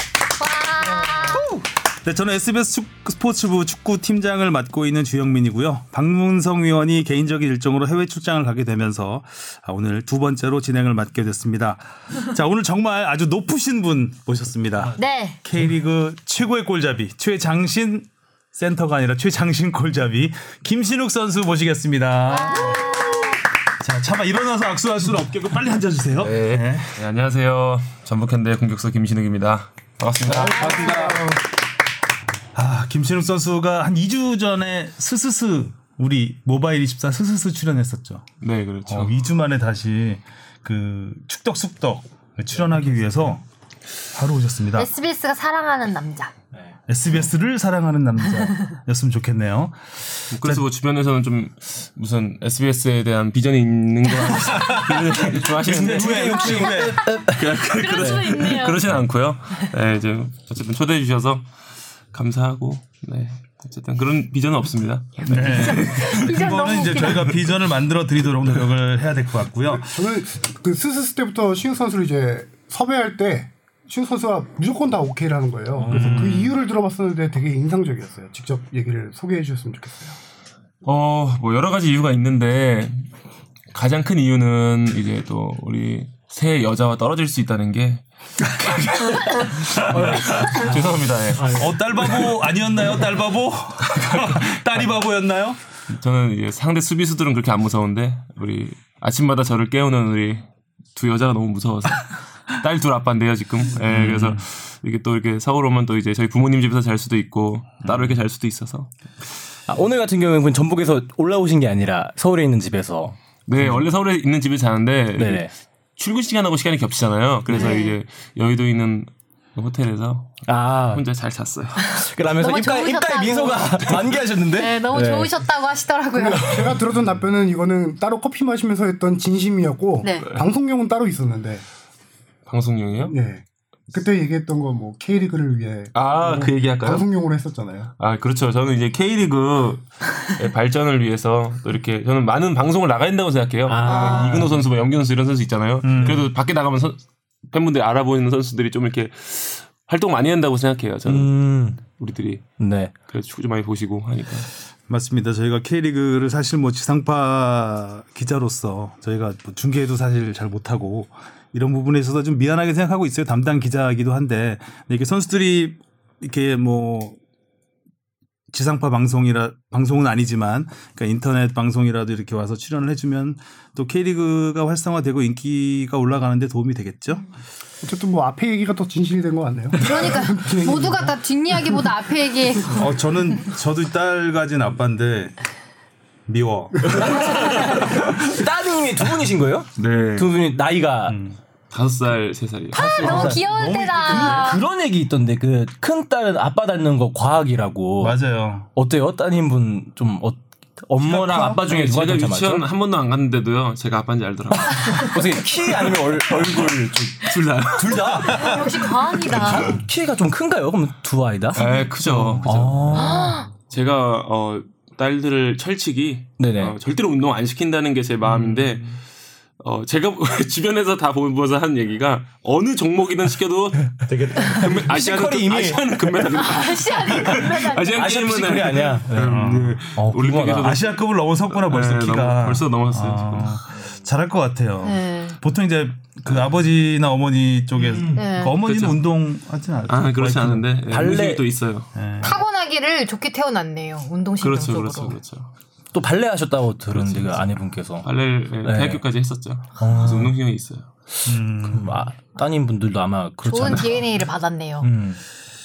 후! 네, 저는 SBS 축- 스포츠부 축구 팀장을 맡고 있는 주영민이고요. 박문성 위원이 개인적인 일정으로 해외 출장을 가게 되면서 아, 오늘 두 번째로 진행을 맡게 됐습니다. 자, 오늘 정말 아주 높으신 분 모셨습니다. 네. K리그 최고의 골잡이 최장신 센터가 아니라 최장신 골잡이 김신욱 선수 모시겠습니다. 자, 차마 일어나서 악수할 수는 없겠고 빨리 앉아주세요. 네. 네. 네, 안녕하세요. 전북현대 공격수 김신욱입니다. 네, 반갑습니다. 아, 김신욱 선수가 한 2주 전에 스스스 우리 모바일 24 스스스 출연했었죠. 네, 그렇죠. 어, 2주 만에 다시 그 축덕 숙덕 출연하기 위해서 바로 오셨습니다. SBS가 사랑하는 남자. SBS를 사랑하는 남자였으면 좋겠네요. 그래서 뭐 주변에서는 좀 무슨 SBS에 대한 비전이 있는 거 아니지? 좀 하시는데 네. 욕심 그럴 수도 있네요. 그러진 않고요. 네, 이제 어쨌든 초대해 주셔서 감사하고 네. 어쨌든 그런 비전은 없습니다. 그거는 이제 저희가 비전을 만들어 드리도록 노력을 해야 될 것 같고요. 저는 그 스스스 때부터 신우 선수를 이제 섭외할 때 신우 선수가 무조건 다 오케이를 하는 거예요. 그래서 그 이유를 들어봤었는데 되게 인상적이었어요. 직접 얘기를 소개해 주셨으면 좋겠어요. 어, 뭐 여러 가지 이유가 있는데 가장 큰 이유는 이제 또 우리 새 여자와 떨어질 수 있다는 게 죄송합니다. 예. 어, 딸바보 아니었나요? 딸바보? 딸이 바보였나요? 저는 이제 상대 수비수들은 그렇게 안 무서운데 우리 아침마다 저를 깨우는 우리 두 여자가 너무 무서워서 딸 둘 아빠인데요 지금. 예, 그래서 이게 또 이렇게 서울 오면 또 이제 저희 부모님 집에서 잘 수도 있고 따로 이렇게 잘 수도 있어서. 아, 오늘 같은 경우는 전북에서 올라오신 게 아니라 서울에 있는 집에서 네 원래 서울에 있는 집에 자는데 네네. 출근 시간하고 시간이 겹치잖아요. 그래서 이제 여의도 있는 호텔에서 아 혼자 잘 잤어요. 그러면서 너무 입가에 입가에 좋으셨다고. 미소가 만개하셨는데? 네, 너무 좋으셨다고 하시더라고요. 제가 들어준 답변은 이거는 따로 커피 마시면서 했던 진심이었고 네. 방송용은 따로 있었는데 방송용이요? 예. 그때 얘기했던 거 뭐 K리그를 위해 네. 아 그 얘기 할까요? 방송용으로 했었잖아요. 아 그렇죠. 저는 이제 K리그 의 발전을 위해서 또 이렇게 저는 많은 방송을 나가야 된다고 생각해요. 이근호 선수, 뭐 염기 선수 이런 선수 있잖아요. 그래도 밖에 나가면 선- 팬분들이 알아보는 선수들이 좀 이렇게 활동 많이 한다고 생각해요. 저는 음, 우리들이 네. 그래서 축구 좀 많이 보시고 하니까. 맞습니다. 저희가 K리그를 사실 뭐 지상파 기자로서 저희가 뭐 중계도 사실 잘 못하고 이런 부분에 있어서 좀 미안하게 생각하고 있어요. 담당 기자이기도 한데 근데 이렇게 선수들이 이렇게 뭐 지상파 방송이라 방송은 아니지만 그러니까 인터넷 방송이라도 이렇게 와서 출연을 해주면 또 K리그가 활성화되고 인기가 올라가는데 도움이 되겠죠. 음. 어쨌든 뭐 앞에 얘기가 더 진실이 된 것 같네요. 그러니까 모두가 다 뒷이야기보다 앞에 얘기. 어 저는 저도 딸 가진 아빠인데 미워. 따님이 두 분이신 거예요? 네. 두 분이 나이가 음. 다섯 살, 세 살이요. 너무 귀여울 때다. 그런 얘기 있던데 그 큰 딸은 아빠 닮는 거 과학이라고. 맞아요. 어때요? 따님분 좀 어, 엄마랑 아빠 중에 누가 제가 좀 유치원 닮았죠? 한 번도 안 갔는데도요. 제가 아빠인지 알더라고요. 어떻게 키 아니면 얼, 얼굴 좀 둘 다요. 둘 다? 그, 역시 과학이다. 키가 좀 큰가요? 그럼 두 아이 다? 에 크죠. 크죠. 아, 제가 어 딸들을 철칙이 네네. 어, 절대로 운동 안 시킨다는 게 제 마음인데 어 제가 주변에서 다 보면서 한 얘기가 어느 종목이든 시켜도 되겠다. 금메- 아시아는 피지컬이 또- 이미- 아시아는 금메달 아시아니 아시안 아시아 게임은 피지컬이 아니야. 네. 어, 올림픽에서 궁금하다. 음. 아시아급을 넘어섰구나 벌써 네, 키가 넘어- 벌써 넘었어요 아, 잘할 것 같아요. 네. 보통 이제 그 아버지나 어머니 쪽에 네. 그 어머니는 그렇죠. 운동하지 않아요. 지금. 아 그렇지 않은데 예, 발레- 네. 음식이 또 있어요. 타고나기를 좋게 태어났네요. 그렇죠, 운동신경적으로. 네. 그렇죠, 그렇죠. 또 발레 하셨다고 들었는데 그 아내분께서 발레를 예, 네. 대학교까지 했었죠. 아. 그래서 운동신경이 있어요. 음, 아, 따님 분들도 아마 그렇지 좋은 않나. DNA를 받았네요. 음.